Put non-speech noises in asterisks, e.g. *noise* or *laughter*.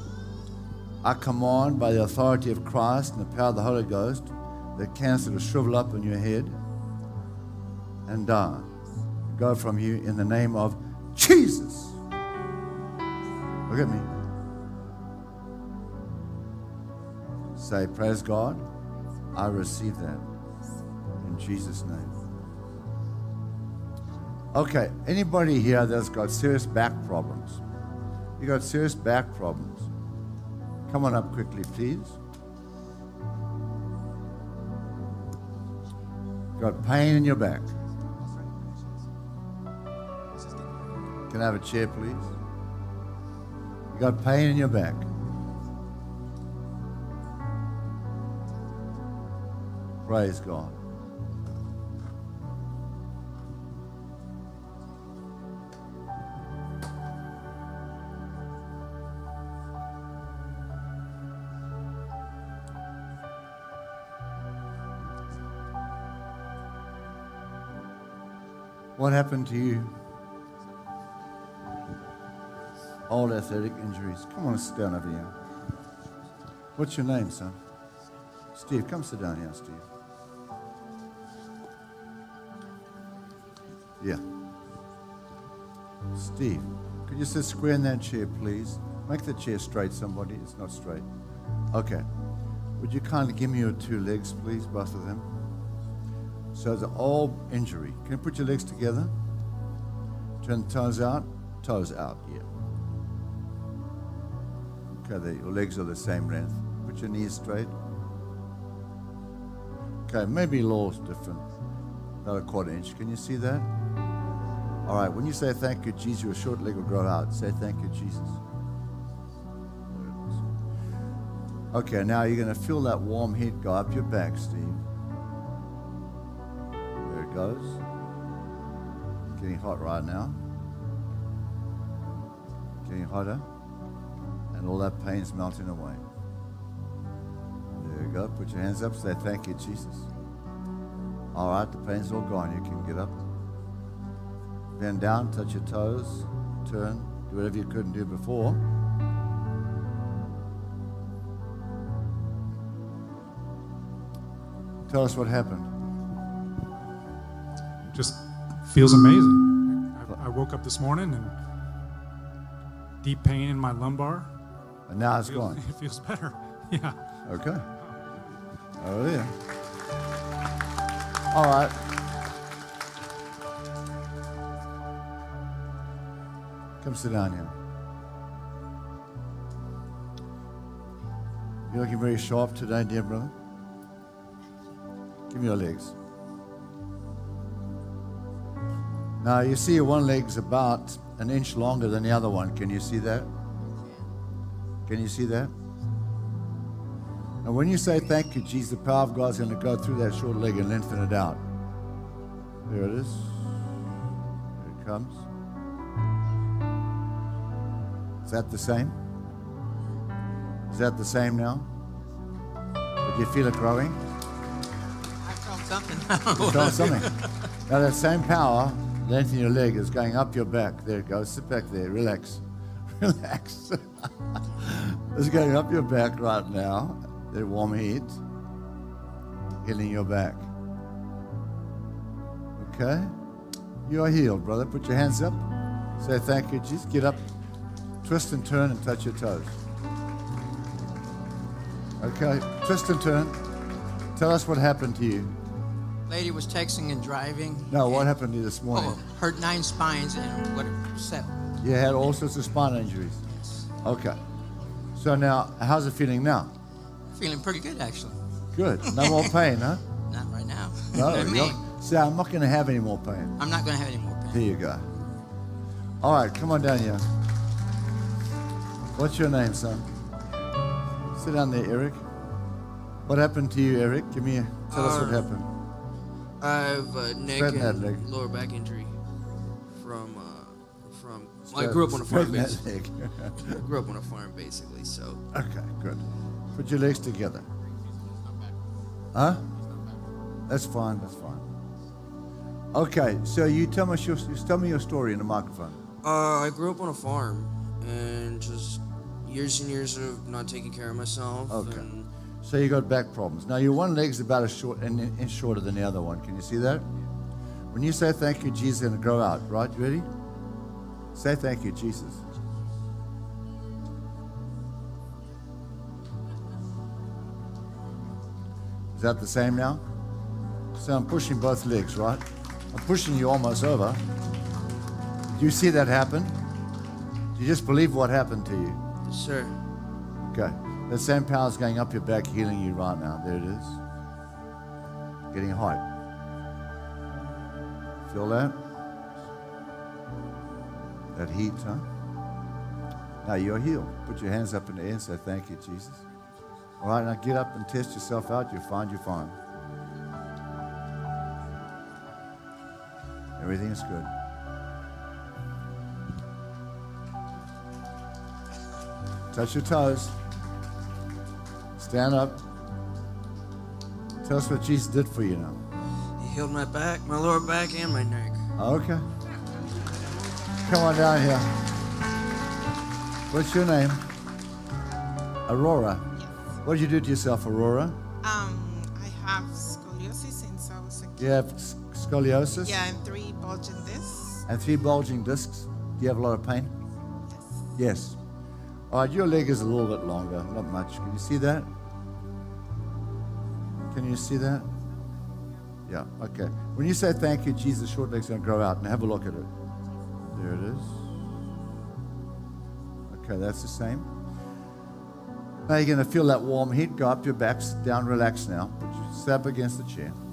I command by the authority of Christ and the power of the Holy Ghost that cancer to shrivel up in your head and die. Go from you in the name of Jesus. Look at me. Say, Praise God. I receive that in Jesus' name. Okay, anybody here that's got serious back problems? You got serious back problems? Come on up quickly, please. Got pain in your back? Can I have a chair, please? You got pain in your back? Praise God. What happened to you? Old athletic injuries. Come on, sit down over here. What's your name, son? Steve, come sit down here, Steve. Yeah. Steve, could you sit square in that chair, please? Make the chair straight, somebody. It's not straight. Okay. Would you kindly give me your two legs, please, both of them? So the all injury. Can you put your legs together? Turn the toes out. Toes out, yeah. Okay, your legs are the same length. Put your knees straight. Okay, maybe little different. About a quarter inch. Can you see that? All right, when you say thank you, Jesus, your short leg will grow out. Say thank you, Jesus. Okay, now you're going to feel that warm heat go up your back, Steve. There it goes. Getting hot right now. Getting hotter. And all that pain's melting away. There you go. Put your hands up. Say thank you, Jesus. All right, the pain's all gone. You can get up. Bend down, touch your toes, turn, do whatever you couldn't do before. Tell us what happened. just feels amazing. I, I woke up this morning and deep pain in my lumbar. And now it's Feels- gone. *laughs* It feels better. *laughs* Yeah. Okay. Oh, yeah. All right. Come sit down here. You're looking very sharp today, dear brother. Give me your legs. Now, you see one leg's about an inch longer than the other one. Can you see that? Can you see that? Now, when you say thank you, Jesus, the power of God is going to go through that short leg and lengthen it out. There it is. Here it comes. Is that the same? Is that the same now? Do you feel it growing? I felt something. You felt something. Now, that same power, lengthening your leg, is going up your back. There it goes. Sit back there. Relax. *laughs* Relax. *laughs* it's going up your back right now. The warm heat. Healing your back. Okay? You are healed, brother. Put your hands up. Say thank you, Jesus. Get up. Twist and turn and touch your toes. Okay? Twist and turn. Tell us what happened to you. Lady was texting and driving. No, what happened to you this oh, morning? Oh, hurt nine spines and what set. You had all sorts of spine injuries. Okay. So now, how's it feeling now? Feeling pretty good actually. Good. No *laughs* more pain, huh? Not right now. No. *laughs* Not me. you're- See, I'm not going to have any more pain. I'm not gonna have any more pain. Here you go. All right, come on down here. What's your name, son? Sit down there, Eric. What happened to you, Eric? Give me a, tell us what Uh, happened. I have a neck Straighten and leg. lower back injury from I grew up on a farm that. I grew up on a farm basically, so okay, good. Put your legs together. Huh? That's fine. That's fine. Okay, so you tell me your, you tell me your story in the microphone. Uh, I grew up on a farm and just years and years of not taking care of myself. Okay. And So you got back problems. Now your one leg's about as short an inch shorter than the other one. Can you see that? When you say thank you, Jesus to grow out. Right? You ready? Say thank you, Jesus. Is that the same now? So I'm pushing both legs, right? I'm pushing you almost over. Do you see that happen? Do you just believe what happened to you? Yes, sir, Okay. The same power is going up your back, healing you right now. There it is. Getting hot. Feel that? That heat, huh? Now you're healed. Put your hands up in the air and say, Thank you, Jesus. All right, now get up and test yourself out. You'll find you're fine. Everything is good. Touch your toes. Stand up. Tell us what Jesus did for you now. he healed my back, my lower back, and my neck. Okay. Come on down here. What's your name? Aurora. Yes. What did you do to yourself, Aurora? Um, I have scoliosis since I was a kid. You have scoliosis Yeah, and three bulging discs. and three bulging discs. Do you have a lot of pain? Yes. Yes. All right, your leg is a little bit longer, not much. Can you see that? Can you see that? Yeah, okay. When you say thank you, Jesus, short leg's going to grow out. And have a look at it. There it is. Okay, that's the same. Now you're going to feel that warm heat go up your back. Sit down, relax now. Put your step against the chair.